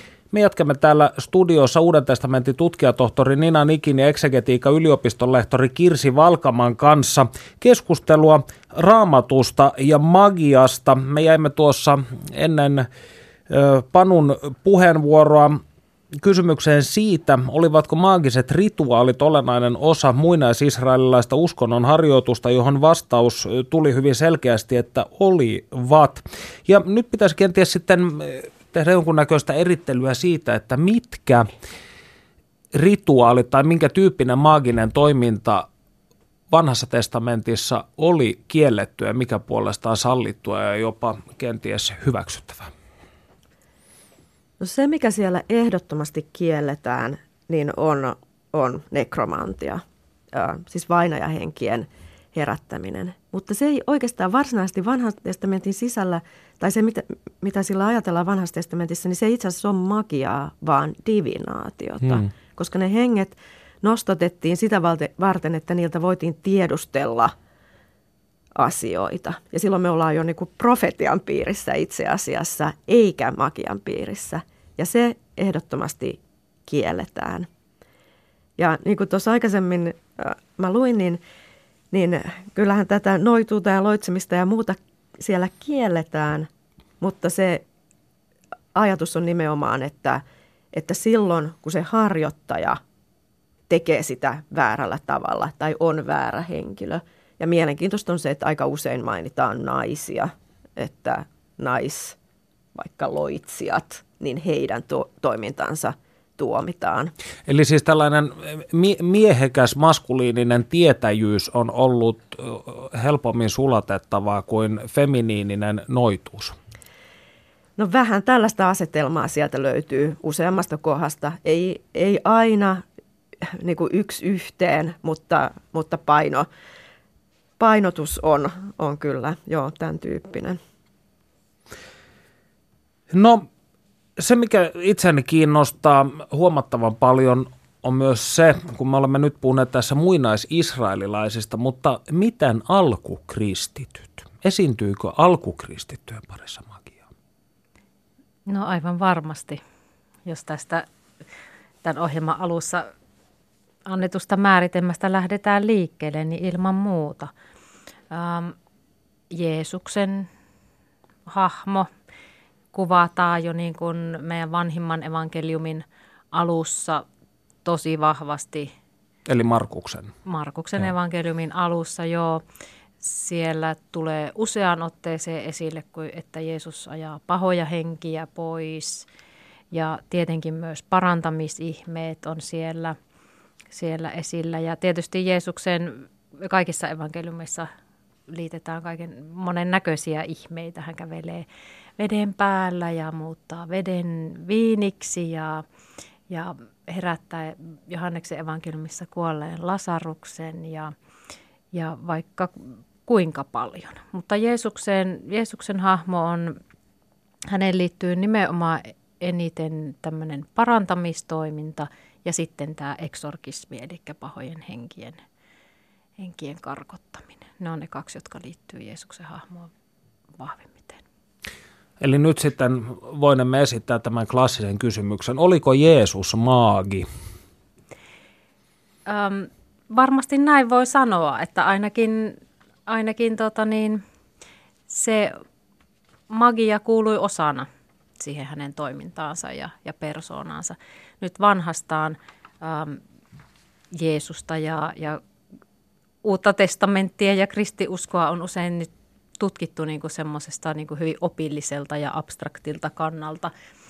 Me jatkamme täällä studiossa Uuden testamentin tutkijatohtori Nina Nikin ja eksegetiikan yliopiston lehtori Kirsi Valkaman kanssa keskustelua raamatusta ja magiasta. Me jäimme tuossa ennen Panun puheenvuoroa kysymykseen siitä, olivatko maagiset rituaalit olennainen osa muinaisisraelilaista uskonnon harjoitusta, johon vastaus tuli hyvin selkeästi, että olivat. Ja nyt pitäisi kenties sitten tehdä jonkunnäköistä erittelyä siitä, että mitkä rituaalit tai minkä tyyppinen maaginen toiminta vanhassa testamentissa oli kiellettyä ja mikä puolestaan sallittua ja jopa kenties hyväksyttävää. No se, mikä siellä ehdottomasti kielletään, niin on, on nekromantia, äh, siis vainajahenkien herättäminen. Mutta se ei oikeastaan varsinaisesti vanhan testamentin sisällä, tai se mitä, mitä sillä ajatellaan vanhassa testamentissa, niin se itse asiassa ole magiaa, vaan divinaatiota. Hmm. Koska ne henget nostotettiin sitä varten, että niiltä voitiin tiedustella asioita. Ja silloin me ollaan jo niin kuin profetian piirissä itse asiassa, eikä magian piirissä. Ja se ehdottomasti kielletään. Ja niin kuin tuossa aikaisemmin äh, mä luin, niin, niin kyllähän tätä noituuta ja loitsemista ja muuta siellä kielletään, mutta se ajatus on nimenomaan, että, että silloin kun se harjoittaja tekee sitä väärällä tavalla tai on väärä henkilö. Ja mielenkiintoista on se, että aika usein mainitaan naisia, että nais, vaikka loitsijat – niin heidän to- toimintansa tuomitaan. Eli siis tällainen mie- miehekäs maskuliininen tietäjyys on ollut helpommin sulatettavaa kuin feminiininen noituus. No vähän tällaista asetelmaa sieltä löytyy useammasta kohdasta. Ei, ei aina niin kuin yksi yhteen, mutta, mutta paino, painotus on, on kyllä joo, tämän tyyppinen. No se, mikä itseni kiinnostaa huomattavan paljon, on myös se, kun me olemme nyt puhuneet tässä muinaisisraelilaisista, mutta miten alkukristityt? Esiintyykö alkukristittyjen parissa magiaa? No aivan varmasti, jos tästä tämän ohjelman alussa annetusta määritelmästä lähdetään liikkeelle, niin ilman muuta. Ähm, Jeesuksen hahmo – kuvataan jo niin kuin meidän vanhimman evankeliumin alussa tosi vahvasti. Eli Markuksen. Markuksen ja. evankeliumin alussa, joo. Siellä tulee useaan otteeseen esille, että Jeesus ajaa pahoja henkiä pois. Ja tietenkin myös parantamisihmeet on siellä, siellä esillä. Ja tietysti Jeesuksen kaikissa evankeliumissa liitetään kaiken monen näköisiä ihmeitä. Hän kävelee veden päällä ja muuttaa veden viiniksi ja, ja herättää Johanneksen evankeliumissa kuolleen Lasaruksen ja, ja vaikka kuinka paljon. Mutta Jeesuksen, Jeesuksen hahmo on, hänen liittyy nimenomaan eniten tämmöinen parantamistoiminta ja sitten tämä eksorkismi, eli pahojen henkien, henkien karkottaminen. Ne on ne kaksi, jotka liittyy Jeesuksen hahmoon vahvimmin. Eli nyt sitten voimme esittää tämän klassisen kysymyksen. Oliko Jeesus maagi? Öm, varmasti näin voi sanoa, että ainakin, ainakin tota niin, se magia kuului osana siihen hänen toimintaansa ja, ja persoonaansa. Nyt vanhastaan äm, Jeesusta ja, ja uutta testamenttia ja kristiuskoa on usein nyt tutkittu niin kuin semmoisesta niin kuin hyvin opilliselta ja abstraktilta kannalta,